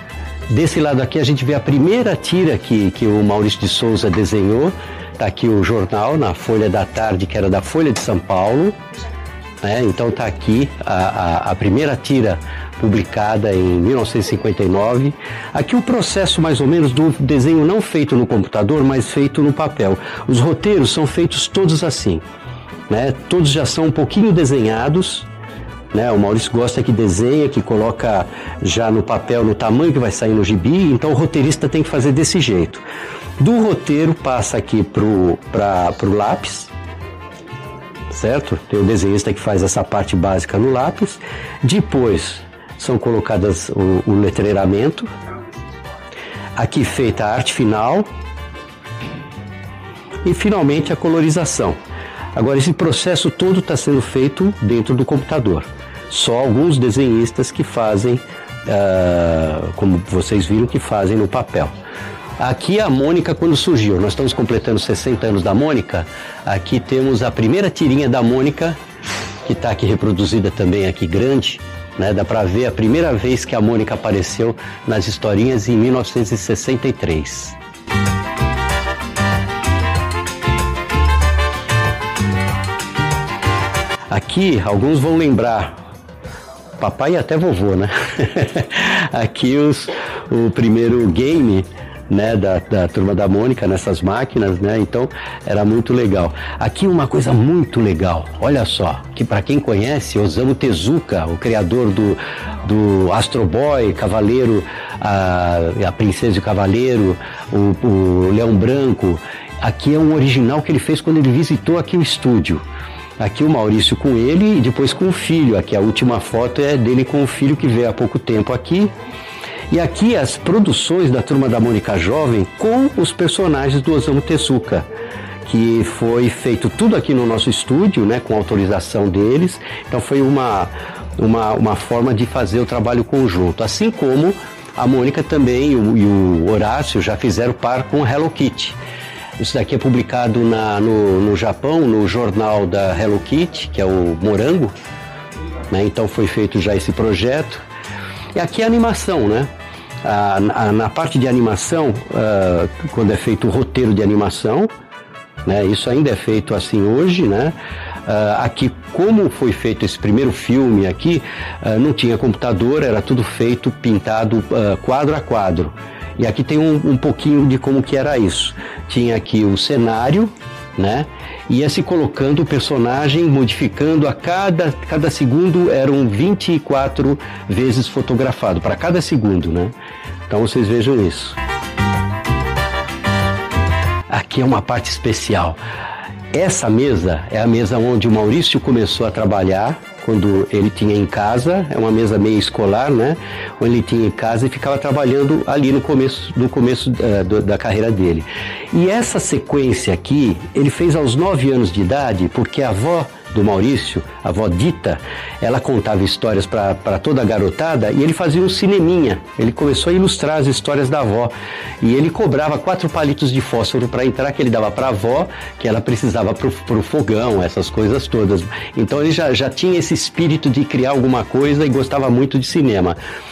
Desse lado aqui a gente vê a primeira tira que, que o Maurício de Souza desenhou. Está aqui o jornal na Folha da Tarde, que era da Folha de São Paulo. né? Então está aqui a, a- a primeira tira publicada em 1959. Aqui o processo mais ou menos do desenho não feito no computador, mas feito no papel. Os roteiros são feitos todos assim né? Todos já são um pouquinho desenhados, né? O Maurício gosta que desenha, que coloca já no papel no tamanho que vai sair no gibi, então o roteirista tem que fazer desse jeito. Do roteiro passa aqui pro para pro lápis, certo? Tem o desenhista que faz essa parte básica no lápis. Depois são colocadas o, o letreiramento. Aqui feita a arte final, e finalmente a colorização. Agora, esse processo todo está sendo feito dentro do computador. Só alguns desenhistas que fazem, ah, como vocês viram, que fazem no papel. Aqui a Mônica quando surgiu. Nós estamos completando 60 anos da Mônica. Aqui temos a primeira tirinha da Mônica, que está aqui reproduzida também aqui grande. Né? Dá para ver a primeira vez que a Mônica apareceu nas historinhas em 1963. Aqui, alguns vão lembrar, papai e até vovô, né? Aqui os, o primeiro game né, da, da Turma da Mônica, nessas máquinas, né? Então, era muito legal. Aqui uma coisa muito legal, olha só, que para quem conhece, Osamu Tezuka, o criador do, do Astro Boy, Cavaleiro, a, a Princesa e o Cavaleiro, o, o Leão Branco. Aqui é um original que ele fez quando ele visitou aqui o estúdio. Aqui o Maurício com ele e depois com o filho. Aqui a última foto é dele com o filho que veio há pouco tempo aqui. E aqui as produções da Turma da Mônica Jovem com os personagens do Osamu Tezuka, que foi feito tudo aqui no nosso estúdio, né, com autorização deles. Então foi uma, uma, uma forma de fazer o trabalho conjunto. Assim como a Mônica também e o, e o Horácio já fizeram par com Hello Kitty. Isso daqui é publicado na- no, no Japão, no jornal da Hello Kitty, que é o Morango. né? Então foi feito já esse projeto. E aqui é a animação, né? Ah, na, na parte de animação, ah, quando é feito o roteiro de animação, né? Isso ainda é feito assim hoje, né? Ah, aqui, como foi feito esse primeiro filme aqui, ah, não tinha computador, era tudo feito pintado ah, quadro a quadro. E aqui tem um, um pouquinho de como que era isso. Tinha aqui o cenário, né? Ia se colocando o personagem, modificando a cada, cada segundo, eram 24 vezes fotografado, para cada segundo, né? Então vocês vejam isso aqui é uma parte especial. Essa mesa é a mesa onde o Maurício começou a trabalhar quando ele tinha em casa, é uma mesa meio escolar, né? Onde ele tinha em casa e ficava trabalhando ali no começo, no começo eh, do- da carreira dele. E essa sequência aqui, ele fez aos nove anos de idade, porque a avó do Maurício, a avó Dita, ela contava histórias para toda a garotada e ele fazia um cineminha. Ele começou a ilustrar as histórias da avó. E ele cobrava quatro palitos de fósforo para entrar, que ele dava para a avó, que ela precisava para o fogão, essas coisas todas. Então ele já, já tinha esse espírito de criar alguma coisa e gostava muito de cinema.